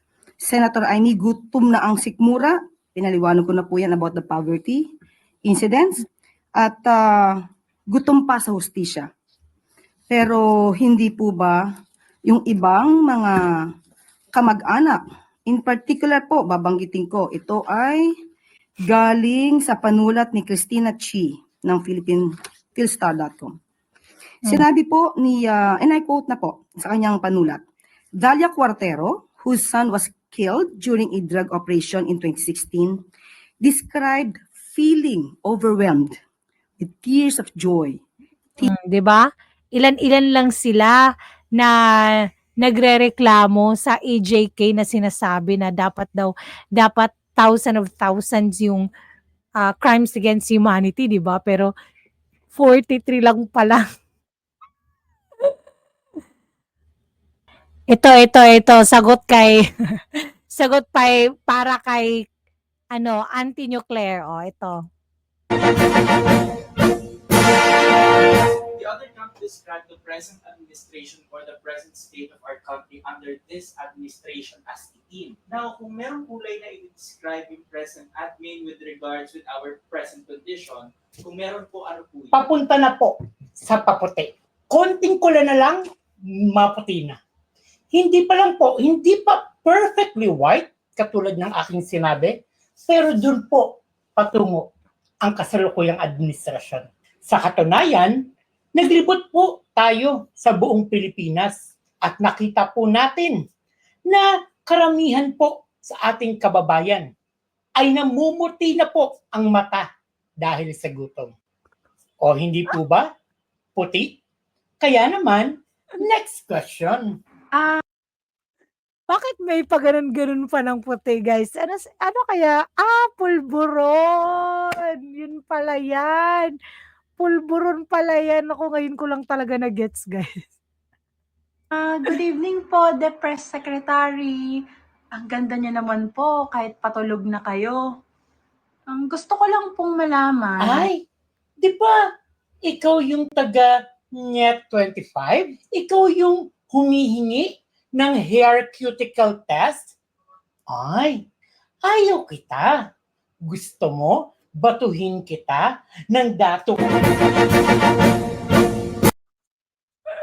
Senator Amy, gutom na ang sikmura. Pinaliwanag ko na po yan about the poverty incidents. At ah, gutom pa sa hustisya. Pero hindi po ba yung ibang mga kamag-anak, in particular po, babanggitin ko, ito ay galing sa panulat ni Christina Chi ng Philippine Philstar.com. Sinabi po ni, ah, and I quote na po sa kanyang panulat, Dalia Cuartero, whose son was killed during a drug operation in 2016, described feeling overwhelmed with tears of joy. Mm, 'di ba? Ilan-ilan lang sila na nagrereklamo sa AJK na sinasabi na dapat daw dapat thousand of thousands yung ah, crimes against humanity, 'di ba? Pero 43 lang pala. ito, ito, ito, sagot kay sagot kay para kay ano, anti-nuclear oh, ito. Described the present administration or the present state of our country under this administration as itim. Now, kung merong kulay na i-describe yung present admin with regards with our present condition, kung meron po ano po yun? papunta na po sa paputi. Konting kula na lang, maputi na. Hindi pa lang po, hindi pa perfectly white, katulad ng aking sinabi, pero dun po patungo ang kasalukuyang administrasyon. Sa katunayan, naglibot po tayo sa buong Pilipinas at nakita po natin na karamihan po sa ating kababayan ay namumuti na po ang mata dahil sa gutom. O hindi po ba? Puti? Kaya naman, next question. Bakit may pa ganun-ganun pa ng puti, guys? Ano, ano kaya? Ah, pulburon! Yun pala yan. Pulburon pala yan. Ako ngayon ko lang talaga na-gets, guys. Ah, good evening po, the press secretary. Ang ganda niya naman po, kahit patulog na kayo. Ang gusto ko lang pong malaman. Ay, di ba ikaw yung taga Net 25? Ikaw yung humihingi ng hair cuticle test? Ay, ayaw kita. Gusto mo batuhin kita ng dato